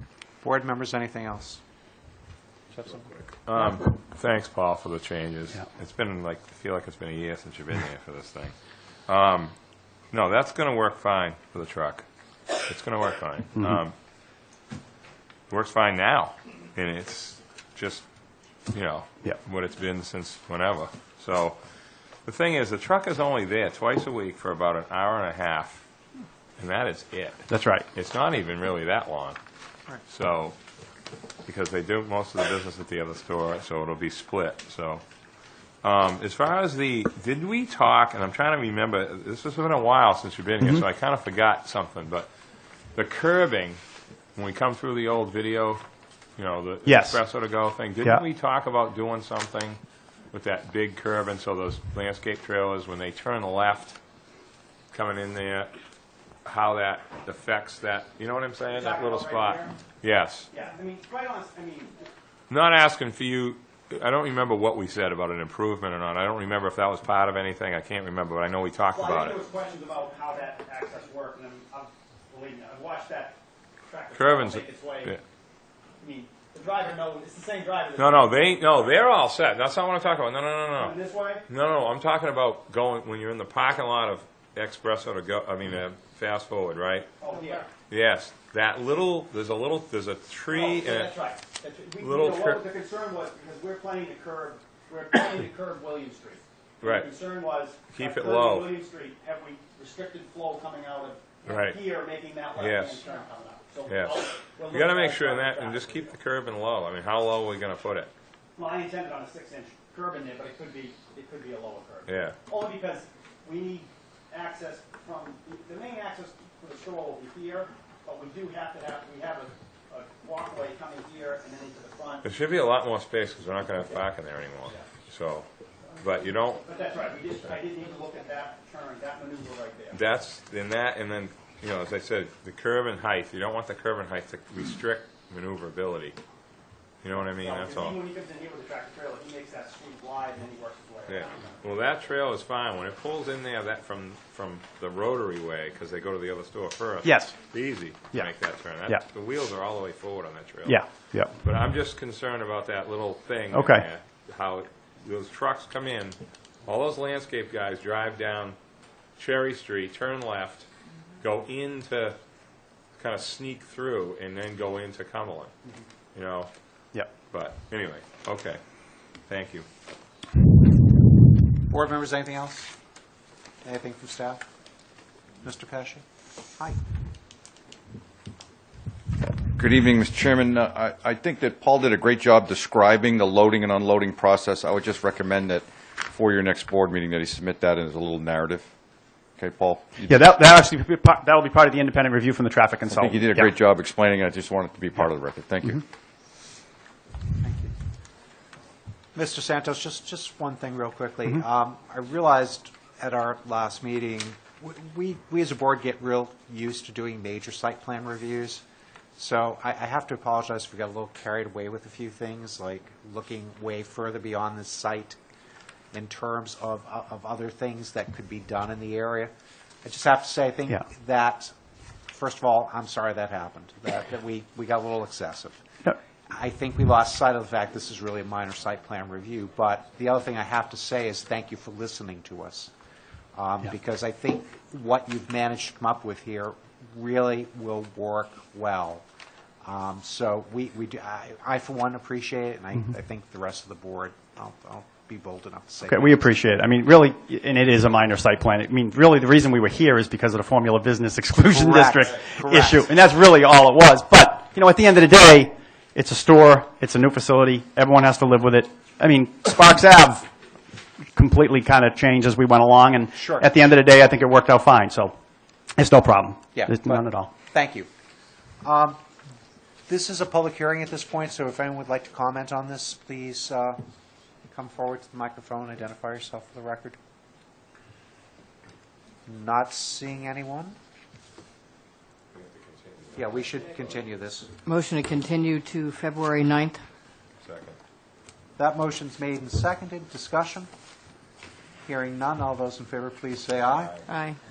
Board members, anything else? Um, Thanks, Paul, for the changes. Yeah. It's been like, I feel like it's been a year since you've been here for this thing. Um, No, that's going to work fine for the truck. It's going to work fine. Mm-hmm. Um, it Works fine now, and it's just, you know, Yeah. what it's been since whenever. So the thing is, the truck is only there twice a week for about an hour and a half, and that is it. That's right. It's not even really that long. Right. So, because they do most of the business at the other store, so it'll be split, so. Um, As far as the, did we talk, and I'm trying to remember, this has been a while since you've been Mm-hmm. here, so I kind of forgot something, but the curbing, when we come through the old video, you know, the Yes. espresso to go thing, Yeah. didn't we talk about doing something with that big curb and so those landscape trailers, when they turn left, coming in there, how that affects that, you know what I'm saying, that little Talking about spot? right Yes. Yeah, I mean, quite honest, I mean, Not asking for you, I don't remember what we said about an improvement or not, I don't remember if that was part of anything, I can't remember, but I know we talked Well, I about think it. there was questions about how that access worked, and I'm, I'm, believe me, I've watched that tractor trailer Curving's, make its way. yeah. I mean, the driver knows, it's the same driver. that's no, no, they, no, they're all set, that's not what I'm talking about, no, no, no, no. Coming this way, No, no, I'm talking about going, when you're in the parking lot of Expresso to go, I mean, uh, Fast Forward, right? oh, yeah. Yes, that little, there's a little, there's a Oh, tree, so and that's right. That's right. We, you little know, trip- what the concern was, because we're planning to curb, we're planning to curb William Street. And Right. The concern was. by Keep it curbing low. William Street, have we restricted flow coming out Right. of here, making that Yes. left-hand turn coming out? So Yes. we'll- we'll you gotta look at make sure in that, traffic and just traffic. keep the curb and low, I mean, how low are we gonna put it? Well, I intended on a six-inch curb in there, but it could be, it could be a lower curb. Yeah, Only because we need access from, the- the main access for the store will be here, but we do have to have, we have a, a walkway coming here and then into the front. there should be a lot more space, because we're not gonna have parking there anymore, so, but you don't, But that's right, we just, I did need to look at that turn, that maneuver right there. that's, then that, and then, you know, as I said, the curb and height, you don't want the curb and height to restrict maneuverability. You know what I mean, So, that's because all. Even when he comes in here with the tractor trailer, he makes that sweep wide and then he works his way Yeah, around. well, that trail is fine, when it pulls in there, that from, from the rotary way, because they go to the other store first. Yes. It's easy to Yeah. make that turn, Yeah. that, the wheels are all the way forward on that trail. Yeah, yep. But I'm just concerned about that little thing. in Okay. there, How it- those trucks come in, all those landscape guys drive down Cherry Street, turn left, go into, kind of sneak through, and then go into Cumberland, you know? Yep. But, anyway, okay, thank you. board members, anything else? Anything from staff? Mr. Pesci? Hi. Good evening, Mr. Chairman. Uh, I I think that Paul did a great job describing the loading and unloading process. I would just recommend that for your next board meeting, that he submit that as a little narrative. Okay, Paul? You- Yeah, that, that actually, be part- that'll be part of the independent review from the traffic I consultant. think you did a Yeah. Mm-hmm. great job explaining it. I just wanted it to be part of the record. Thank you. Mr. Santos, just, just one thing real quickly. Um, I realized at our last meeting, w- we, we as a board get real used to doing major site plan reviews. So I, I have to apologize if we got a little carried away with a few things, like looking way further beyond the site in terms of, of other things that could be done in the area. I just have to say, I think Yeah. that, first of all, I'm sorry that happened, that, that we, we got a little excessive. Yeah. I think we lost sight of the fact this is really a minor site plan review, but the other thing I have to say is thank you for listening to us. Um, Yeah. Because I think what you've managed to come up with here really will work well. Um, So we, we, do- I, I for one appreciate it, and I, I think the rest of the board, I'll, I'll be bold enough to say. Mm-hmm. Okay, we appreciate it. I mean, really, and it is a minor site plan. I mean, really, the reason we were here is because of the formula business exclusion Correct. district Correct. issue. And that's really all it was. But, you know, at the end of the day, it's a store, it's a new facility, everyone has to live with it. I mean, Sparks Ave completely kind of changed as we went along, and Sure. at the end of the day, I think it worked out fine, so it's no problem. Yeah, It's but- none at all. Thank you. Um, This is a public hearing at this point, so if anyone would like to comment on this, please uh, come forward to the microphone, identify yourself for the record. Not seeing anyone? Yeah, we should continue this. Motion to continue to February 9th. Second. That motion's made and seconded. Discussion? Hearing none. All those in favor, please say aye. Aye.